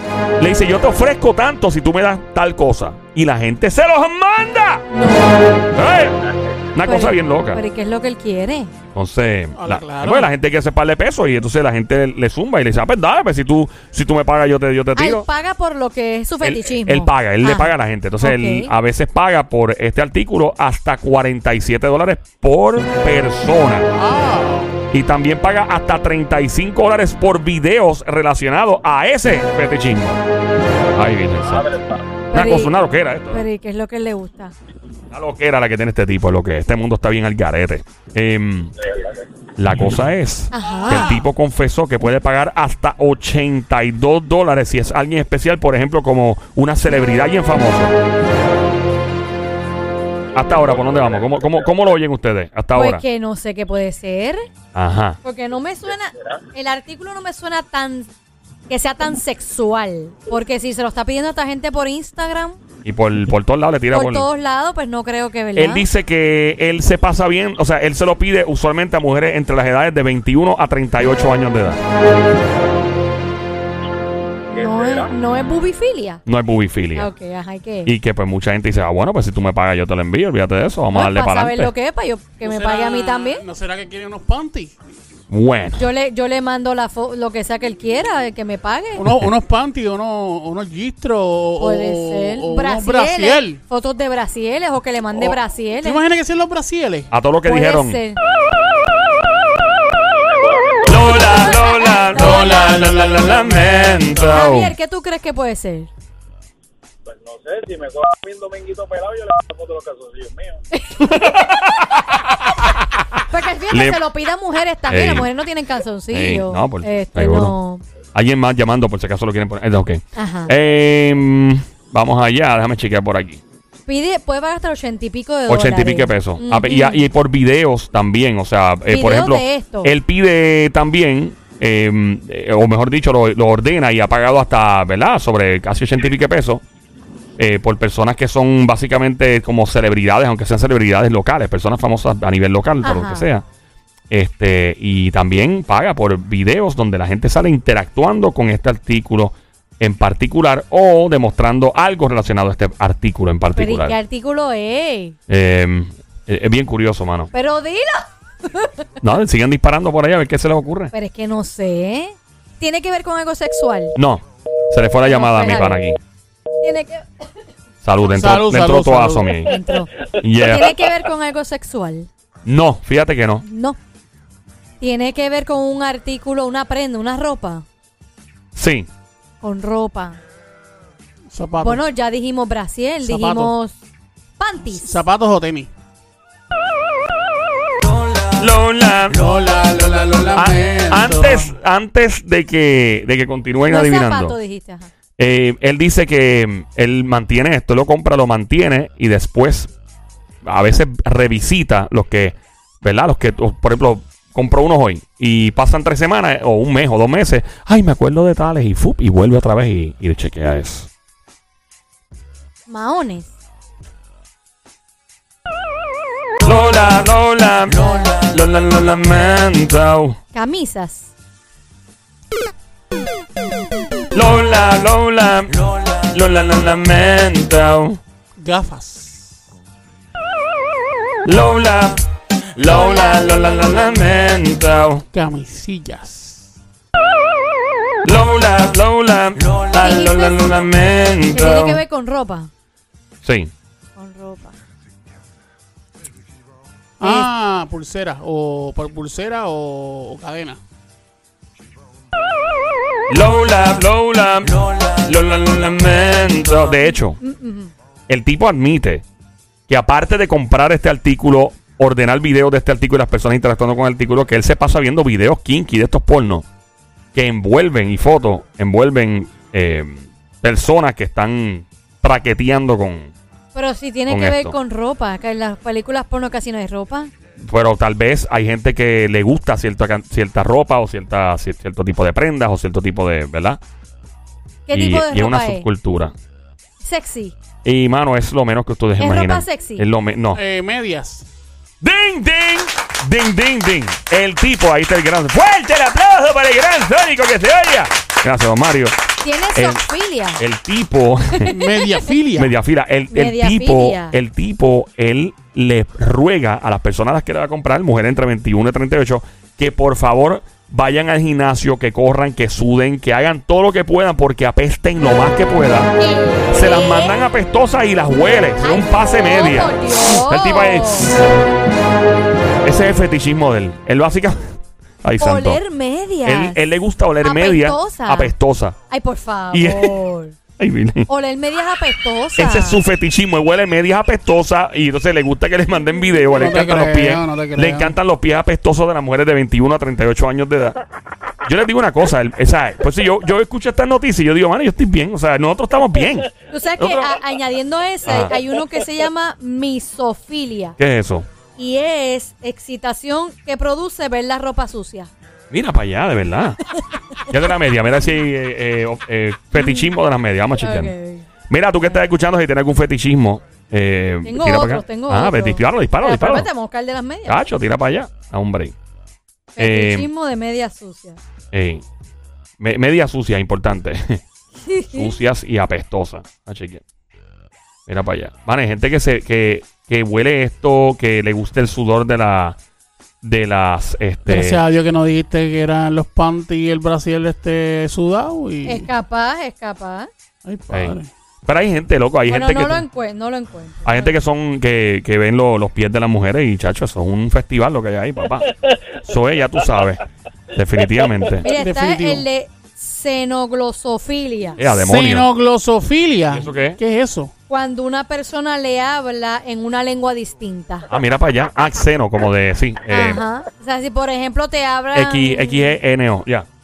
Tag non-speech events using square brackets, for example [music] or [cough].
Le dice, yo te ofrezco tanto si tú me das tal cosa. Y la gente se los manda. ¡Eh! Una Pero- cosa bien loca. Pero ¿y ¿qué es lo que él quiere? Entonces, Ah, la, claro. pues, la gente quiere hacer par de pesos y entonces la gente le zumba y le dice, ah, pues dale, pues, si tú, si tú me pagas, yo te, yo te Ah, él tiro. paga por lo que es su Él- fetichismo. Él, paga, él le Ajá. paga a la gente. Entonces, él Ok. a veces paga por este artículo hasta 47 dólares por persona. Ah. Y también paga hasta 35 dólares por videos relacionados a ese fetichismo. Ay, bien, Ah, pero está- Una Pero y- cosa, una loquera esto. Pero ¿y qué es lo que le gusta? Una loquera la que tiene este tipo, lo que este mundo está bien al garete. Em, la cosa es Ajá. que el tipo confesó que puede pagar hasta 82 dólares si es alguien especial, por ejemplo, como una celebridad bien famosa. Hasta ahora, ¿por dónde vamos? ¿Cómo, cómo, cómo lo oyen ustedes? Hasta Pues ahora. que no sé qué puede ser. Ajá. Porque no me suena, el artículo no me suena tan, que sea tan sexual. Porque si se lo está pidiendo a esta gente por Instagram, Y por, por todos lados le tira por por. todos lados, pues no creo que, ¿verdad? Él dice que él se pasa bien, o sea, él se lo pide usualmente a mujeres entre las edades de 21 a 38 años de edad. no, es, no es bubifilia. No es bubifilia. Ah, Ok, ajá, ¿y qué? Y que pues mucha gente dice, ah, bueno, pues si tú me pagas, yo te lo envío, olvídate de eso, vamos a Pues, darle para saber lo adelante. que es, para yo, que me ¿No será- pague a mí también. ¿No será que quiere unos panties? Bueno, Yo le, yo le mando la fo- lo que sea que él quiera, eh, que me pague. Unos, unos panties, unos, unos gistros o, Puede o- ser. o unos brasieles, brasiel. Fotos de brasieles o que le mande O- brasieles. ¿Te Ah. imaginas que sean los brasieles? a todo lo que Puede dijeron. ser. Lola, Lola, Lola, la, la, la, lamento. Javier, ¿qué tú crees que puede ser? Pues no sé, si me cojo a mí un dominguito pelado, yo le hago foto de los calzoncillos míos. Porque fíjate, Ah, Le- se lo pida a mujeres también. Ey. Las mujeres no tienen Ey, calzoncillos. no, por- este, seguro. no. Alguien más llamando, por si acaso lo quieren poner. Eh, Ok. Ajá. Em, vamos allá, déjame chequear por aquí. Pide, puede pagar hasta ochenta y pico de dólares. 80 y pico de pesos. A- y, a- y por videos también, o sea, eh, por Videos ejemplo, de esto. él pide también, eh, eh, o mejor dicho, lo, lo ordena y ha pagado hasta, ¿verdad? Sobre casi 80 y pico de pesos. eh, por personas que son básicamente como celebridades, aunque sean celebridades locales, personas famosas a nivel local, por lo Ajá. que sea. Este, y también paga por videos donde la gente sale interactuando con este artículo en particular o demostrando algo relacionado a este artículo en Pero ¿y particular. qué artículo es? Eh, es bien curioso, mano. Pero dilo. No, sigan disparando por allá a ver qué se les ocurre. Pero es que no sé. Tiene que ver con algo sexual. No, se le fue la No, llamada a mi espérate. pana aquí. Tiene que, Salud, entró, Salud, le entró salud, toazo salud. a mí. [laughs] entró. Yeah. Tiene que ver con algo sexual. No, fíjate que no. No. Tiene que ver con un artículo, una prenda, una ropa. Sí, Con ropa. Zapatos. Bueno, ya dijimos brasiel, Zapato. dijimos panties. Zapatos o tenis. Lola. Lola, Lola, Lola. A- Ah, antes, antes de que, de que continúen No zapato adivinando, dijiste, ajá. eh, él dice que mm, él mantiene esto, lo compra, lo mantiene y después a veces revisita los que, ¿verdad? Los que, o, por ejemplo, compró unos hoy y pasan tres semanas eh, o un mes o dos meses. Ay, me acuerdo de tales y fup, y vuelve otra vez y, y chequea eso. Maones. Lola, Lola, Lola, Lola, lamento. Camisas. Lola, Lola, Lola, lamento. Gafas. Lola, Lola, Lola, lamento. Camisillas. Lola, Lola, Lola, Lola, Lola, Que tiene lamento. que ver con ropa. Sí. Con ropa. Ah, pulsera. O por pulsera o, o cadena. Lola, Lola, Lola, Lola, lamento. De hecho, Mm, el tipo admite que aparte de comprar este artículo, ordenar videos de este artículo y las personas interactuando con el artículo, que él se pasa viendo videos kinky de estos pornos que envuelven y fotos envuelven eh, personas que están traqueteando con. Pero si tiene Con que esto. ver con ropa, que en las películas porno casi no hay ropa. Pero tal vez hay gente que le gusta cierta, can- cierta ropa o cierta, cier- cierto tipo de prendas o cierto tipo de. ¿Verdad? ¿Qué y, tipo de y es una ropa es? subcultura. Sexy. Y mano, es lo menos que ustedes ¿Es ropa imaginan. sexy? Es lo me- no. Eh, medias. ¡Ding, ding! ¡Ding, ding, ding! El tipo, ahí está el gran. ¡Fuerte el aplauso para el gran Sónico que se oiga! Gracias, don Mario. Tiene El- zoofilia. El tipo. Mediafilia. Mediafila. El, el Mediafilia. tipo, el tipo, él le ruega a las personas a las que le va a comprar, mujeres entre 21 y 38, que por favor vayan al gimnasio, que corran, que suden, que hagan todo lo que puedan porque apesten lo más que puedan. Se las mandan apestosas y las huele. Es un pase no, media. por Dios. El tipo ahí- Ese es el fetichismo de él. Él básicamente. Ay, santo. Oler medias. Él, él le gusta oler media Apestosa. apestosa. Ay, por favor. Y- Ay, Virgen. Oler medias apestosas. Ese es su fetichismo. Él huele medias apestosas y entonces le gusta que les manden videos. le No te encantan los creo, pies. no te creo. le encantan los pies apestosos de las mujeres de 21 a 38 años de edad. Yo les digo una cosa, el- esa- pues si yo, yo escucho estas noticias y yo digo, mano, yo estoy bien, o sea, nosotros estamos bien. Tú sabes que Otro- a- añadiendo ese, Ah. hay uno que se llama misofilia. ¿Qué es eso? Y es excitación que produce ver la ropa sucia. Mira para allá, de verdad. ya de la media, mira si eh, eh, o- eh, fetichismo de las medias, vamos a chequear. Ok. Mira, tú que estás escuchando, si tienes algún fetichismo, eh, Tengo tira pa' otros, acá. tengo Ah, otros. ve, dispáralo, dispáralo, Pero dispáralo. espérate, vamos a buscar de las medias. Cacho, tira para allá. Ah, A un break. eh, Fetichismo de medias sucias. Ey. Me- media sucia, [laughs] importante. Sucias y apestosas. A chequear. Mira para allá. Vale, gente que se que, que huele esto, que le gusta el sudor de la de las este Gracias a Dios que no dijiste que eran los panty y el Brasil este sudado y... Es capaz, es capaz. Ay, ey. padre. eh, Pero hay gente, loco, hay bueno, gente no que lo, encue- no lo encuentro. hay gente que son que, que ven lo- los pies de las mujeres y chacho, eso es un festival lo que hay ahí, papá. Eso es, ya tú sabes. Definitivamente. Mira, está Definitivo. el de xenoglosofilia. Eh, a demonio. Xenoglosofilia. ¿Y eso qué es? ¿Qué es eso? Cuando una persona le habla en una lengua distinta. Ah, mira para allá. Ah, xeno, como de sí. Eh, Ajá. O sea, si por ejemplo te hablan. X, X-E-N-O, ya.